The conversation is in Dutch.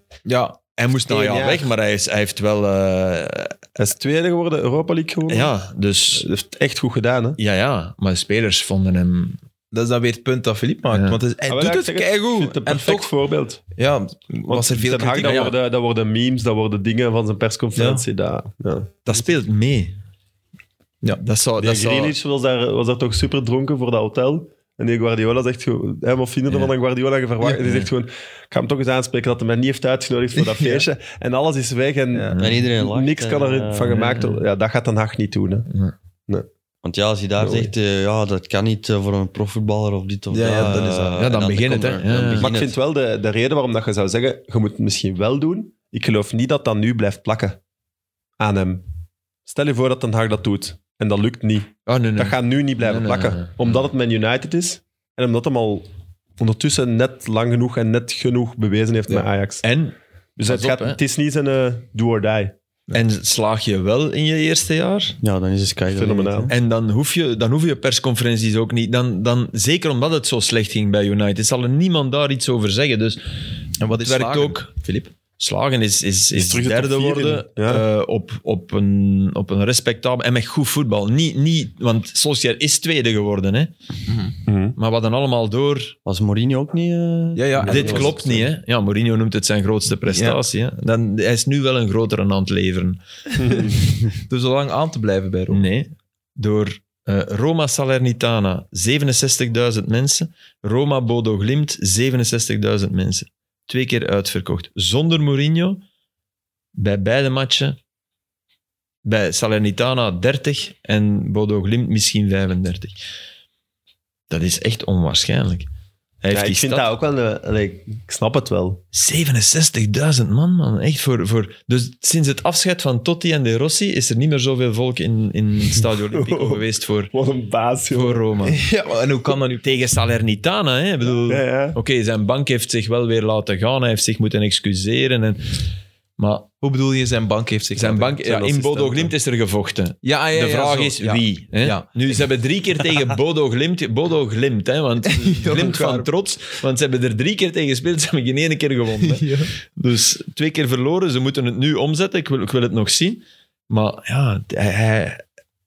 Ja. hij moest nou Eén ja jaar. weg, maar hij, is, hij heeft wel... eh, Hij is tweede geworden, Europa League geworden. ja, dus... Hij heeft het echt goed gedaan, hè? Ja, ja, maar de spelers vonden hem Dat is dan weer het punt dat Philippe maakt. Ja. Want het- hij Ah, doet wel, ja, het ik zeg het, Ik vind keigoed. het een En perfect toch voorbeeld. ja, was er veel Ten Hag, kritiek. dat, Ja. worden, dat worden memes, dat worden dingen van zijn persconferentie. daar. ja. Dat speelt mee. Ja, dat zou... Die Dat zou Grealish was daar, was daar toch super dronken voor dat hotel. En die Guardiola zegt gewoon... Hè, wat vinden we Ja. van een Guardiola? Je verwacht, Ja. en die zegt gewoon... Ik ga hem toch eens aanspreken dat hij mij niet heeft uitgenodigd voor dat feestje. En alles is weg en En iedereen lacht. niks kan er eh, van gemaakt ja. worden. Ja, dat gaat Den Haag niet doen. Hè. Want ja, als je daar Mooi. zegt, eh, ja, dat kan niet eh, voor een profvoetballer of dit of Ja, dat. ja, dan eh, is dat- ja, en dan begint het, hè. komt er- dan Ja. begint Maar ik het. vind wel de, de reden waarom dat je zou zeggen... Je moet het misschien wel doen. Ik geloof niet dat dat nu blijft plakken aan hem. Stel je voor dat Den Haag dat doet. En dat lukt niet. oh, nee, nee. Dat gaat nu niet blijven Nee, nee, plakken. nee, nee. Omdat het Man United is. En omdat hem al ondertussen net lang genoeg en net genoeg bewezen heeft Ja. met Ajax. En, Dus het, pas op, gaat, hè. het is niet zijn eh, do or die. en slaag je wel in je eerste jaar? Ja, dan is het Sky. Fenomenaal. En dan hoef je, dan hoef je persconferenties ook niet. Dan, dan, zeker omdat het zo slecht ging bij United, zal er niemand daar iets over zeggen. Dus En wat het is werkt slagen? ook... Filip? slagen is, is, is, Is terug de top derde vier in. worden Ja. eh, op, op, een, op een respectabel en met goed voetbal. Niet, niet, want Solskjaer is tweede geworden, hè? Mhm. Mhm. maar we hadden allemaal door Was Mourinho ook niet... eh, Ja, ja, en Ah, dit dat was klopt het, niet, hè? Ja, Mourinho noemt het zijn grootste prestatie. Hè? Dan, hij is nu wel een grotere aan het leveren. Dus zo lang aan te blijven bij Rome. Nee. Door eh, Roma Salernitana 67.000 mensen. Roma Bodo Glimt 67.000 mensen. Twee keer uitverkocht. Zonder Mourinho bij beide matchen. Bij Salernitana 30 en Bodo Glimt misschien 35. Dat is echt onwaarschijnlijk. Hij heeft Ja, die ik vind stad- dat ook wel... een- allee, ik snap het wel. 67.000 man, man. Echt voor, voor... Dus sinds het afscheid van Totti en De Rossi is er niet meer zoveel volk in, in het Stadio Olimpico geweest voor, Wat een baas, voor Roma. Ja, maar en hoe kan dat nu? Tegen Salernitana, hè. Ik bedoel, Ja, ja. Oké, zijn bank heeft zich wel weer laten gaan. Hij heeft zich moeten excuseren. En, maar Hoe bedoel je, zijn bank heeft zich... zijn laten- bank... Ja, in Bodo Glimt is er gevochten. Ja, ja, ja, De vraag zo, is ja. wie. Hè? Ja. Nu, ze hebben drie keer tegen Bodo Glimt... Bodo Glimt, hè. Want Glimt van waar. trots. Want ze hebben er drie keer tegen gespeeld. Ze hebben geen ene keer gewonnen. hè. Dus twee keer verloren. Ze moeten het nu omzetten. Ik wil, ik wil het nog zien. Maar ja, hij... hij